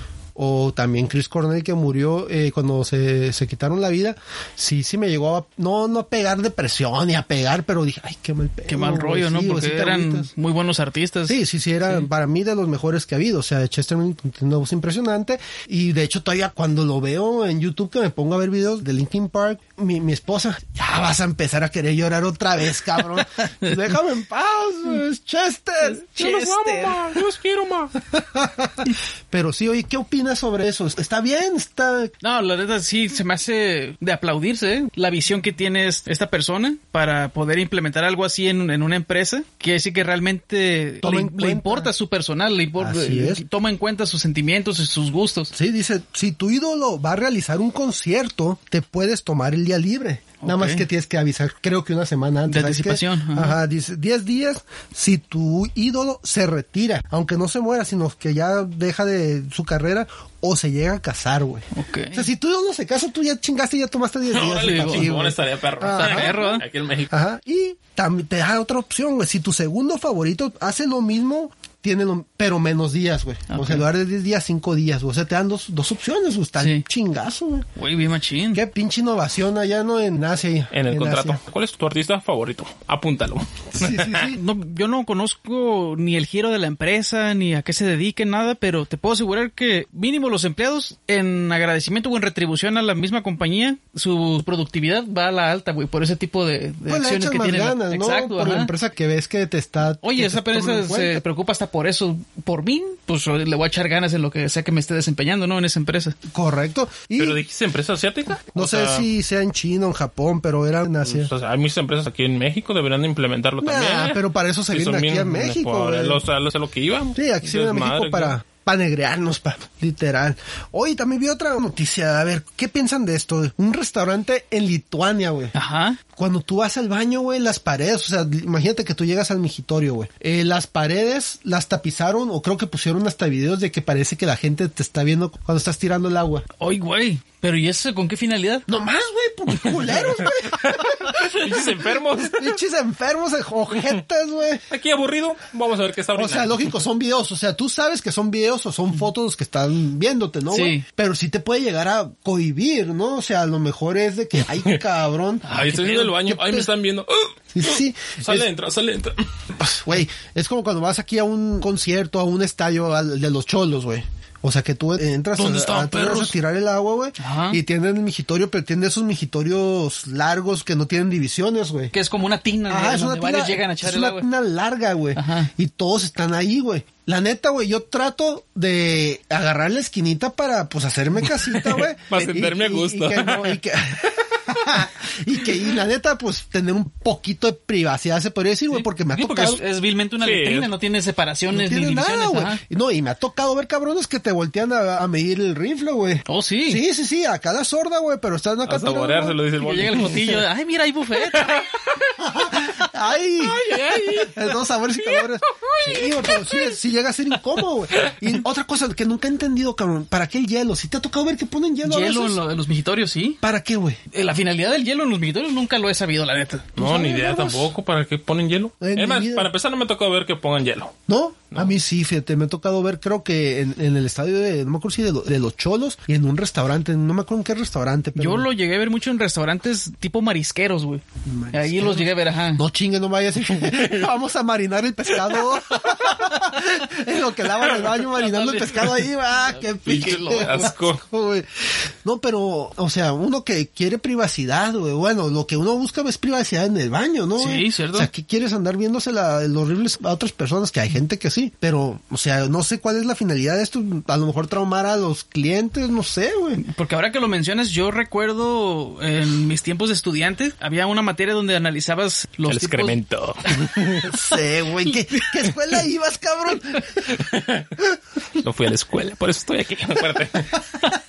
o también Chris Cornell que murió eh, cuando se, se quitaron la vida, sí, sí me llegó a, no, no a pegar depresión ni a pegar, pero dije, ay, qué mal pedo, Qué mal güey, rollo, ¿no? sí, güey, Porque sí te eran agüitas. muy buenos artistas. Sí, sí, sí, era para mí de los mejores que ha habido. O sea, Chester Bennington tiene una voz impresionante. Y de hecho, todavía cuando lo veo en YouTube, que me pongo a ver videos de Linkin Park, mi, mi esposa, ya vas a empezar a querer llorar otra vez, cabrón. Déjame en paz, es Chester. Yo los amo, Chester. ma. Yo los quiero, ma. Pero sí, oye, ¿qué opinas sobre eso? ¿Está bien? ¿Está No, la verdad sí, se me hace de aplaudirse ¿eh? la visión que tiene es- esta persona para poder implementar algo así en, en una empresa. Quiere decir que realmente Toma le, en le cuenta. importa su personal, le importa, Así es. toma en cuenta sus sentimientos y sus gustos. Sí, dice, si tu ídolo va a realizar un concierto, te puedes tomar el día libre. Nada Ok. más que tienes que avisar, creo que una semana antes. De ¿sabes qué? anticipación, ajá. Ajá, dice, 10 días si tu ídolo se retira, aunque no se muera, sino que ya deja de su carrera o se llega a casar, güey. Ok. O sea, si tu ídolo se casa, tú ya chingaste y ya tomaste 10 días. Órale, Sí, chingón, güey. Ah, estaría perro. Ajá. Estaría Perro, ¿eh? Aquí en México. Ajá. Y también te da otra opción, güey. Si tu segundo favorito hace lo mismo, tiene lo- pero menos días, güey. O Ok. sea, en lugar de 10 días, 5 días, güey. O sea, te dan dos, dos opciones, güey. Está Sí. chingazo, güey. Güey, bien machín. Qué pinche innovación allá, ¿no? En Asia. ahí. En el contrato. Asia. ¿Cuál es tu artista favorito? Apúntalo. Sí, sí, sí. No, yo no conozco ni el giro de la empresa, ni a qué se dedique, nada, pero te puedo asegurar que mínimo los empleados, en agradecimiento o en retribución a la misma compañía, su productividad va a la alta, güey, por ese tipo de, de Pues le acciones echas que más tienen. ganas, ¿no? Exacto, Por la ajá. empresa que ves que te está... Oye, que esa te está tomando empresa en cuenta. se preocupa hasta por eso. Por mí, pues le voy a echar ganas en lo que sea que me esté desempeñando, ¿no? En esa empresa. Correcto. Y ¿Pero dijiste empresa asiática? no O sé sea, si sea en China o en Japón, pero era en Asia. o sea, hay muchas empresas aquí en México, deberían de implementarlo Nah, también. pero para eso se Sí, vienen son aquí bien- a México, por- güey. lo- O sea, lo sé lo que iba. Sí, aquí se viene a México Desmadre, para panegrearnos, pa, literal. Hoy también vi otra noticia, a ver, ¿qué piensan de esto? Un restaurante en Lituania, güey. Ajá. Cuando tú vas al baño, güey, las paredes, o sea, imagínate que tú llegas al migitorio, güey. Eh, las paredes las tapizaron o creo que pusieron hasta videos de que parece que la gente te está viendo cuando estás tirando el agua. Oye, güey. Pero ¿y eso con qué finalidad? No más, güey, por culeros, güey. Pinches enfermos. Pinches enfermos, ojetas, güey. Aquí aburrido. Vamos a ver qué está O ahorita. sea, lógico, son videos. O sea, tú sabes que son videos o son fotos los que están viéndote, ¿no? güey? Sí. Pero sí te puede llegar a cohibir, ¿no? O sea, a lo mejor es de que, ay, cabrón. Ahí estoy yendo el baño. Ahí me están viendo. ¡Ah! Sí, sí. Sale, Es- entra, sale, entra. Güey, es como cuando vas aquí a un concierto, a un estadio al- de los cholos, güey. O sea que tú entras ¿Dónde a- estaban a, tú vas a perros? tirar el agua, güey. Ajá. Y tienen el migitorio, pero tienen esos migitorios largos que no tienen divisiones, güey. Que es como una tina. ¿no? Ajá, es donde una varios tina, llegan a echar es el una agua. tina larga, güey. Ajá. Y todos están ahí, güey. La neta, güey, yo trato de agarrar la esquinita para, pues, hacerme casita, güey. Para Y- sentirme a y- gusto. Y, que no, y que... y que, y la neta, pues, tener un poquito de privacidad, se podría decir, güey, porque me ha Sí, porque tocado... es, es vilmente una Sí, letrina, es- no tiene No separaciones tiene ni nada, divisiones. güey. ajá. No, y me ha tocado ver cabrones que te voltean a, a medir el rifle, güey. Oh, sí. Sí, sí, sí, a cada sorda, güey, pero están acá... A tirando, saboreárselo, dice el Y que llega el boli. botillo. Ay, mira, hay buffet. ¡Ay! Dos sabores y calores. Sí, güey, pero sí, sí llega a ser incómodo, güey. Y otra cosa que nunca he entendido, cabrón. ¿Para qué el hielo? Si te ha tocado ver que ponen hielo, a hielo veces. en, lo- en los migitorios, sí. ¿Para qué, güey? Eh, La finalidad del hielo en los migitorios nunca lo he sabido, la neta. No, ni idea tampoco. ¿Para qué ponen hielo? Ay, Es mi más, vida. para empezar, no me tocó ver que pongan hielo. ¿No? A mí sí, fíjate, me ha tocado ver, creo que en, en el estadio de, no me acuerdo si de, lo- de los Cholos y en un restaurante, no me acuerdo en qué restaurante, pero. Yo lo llegué a ver mucho en restaurantes tipo marisqueros, güey. Ahí Marisqueros. los llegué a ver, ajá. No chingue, no vayas. Vamos a marinar el pescado. en lo que lavan el baño, marinando el pescado ahí, va. Qué Pinche pinche lo asco. güey. No, pero, o sea, uno que quiere privacidad, güey. Bueno, lo que uno busca es privacidad en el baño, ¿no? Sí, güey? cierto. O sea, ¿qué quieres andar viéndose la, los rifles a otras personas? Que hay gente que sí. Pero, o sea, no sé cuál es la finalidad de esto. A lo mejor traumar a los clientes, no sé, güey. Porque ahora que lo mencionas, yo recuerdo en mis tiempos de estudiante, había una materia donde analizabas los el tipos- excremento. No sé, güey. ¿Qué, ¿Qué escuela ibas, cabrón? No fui a la escuela, por eso estoy aquí. Acuérdate.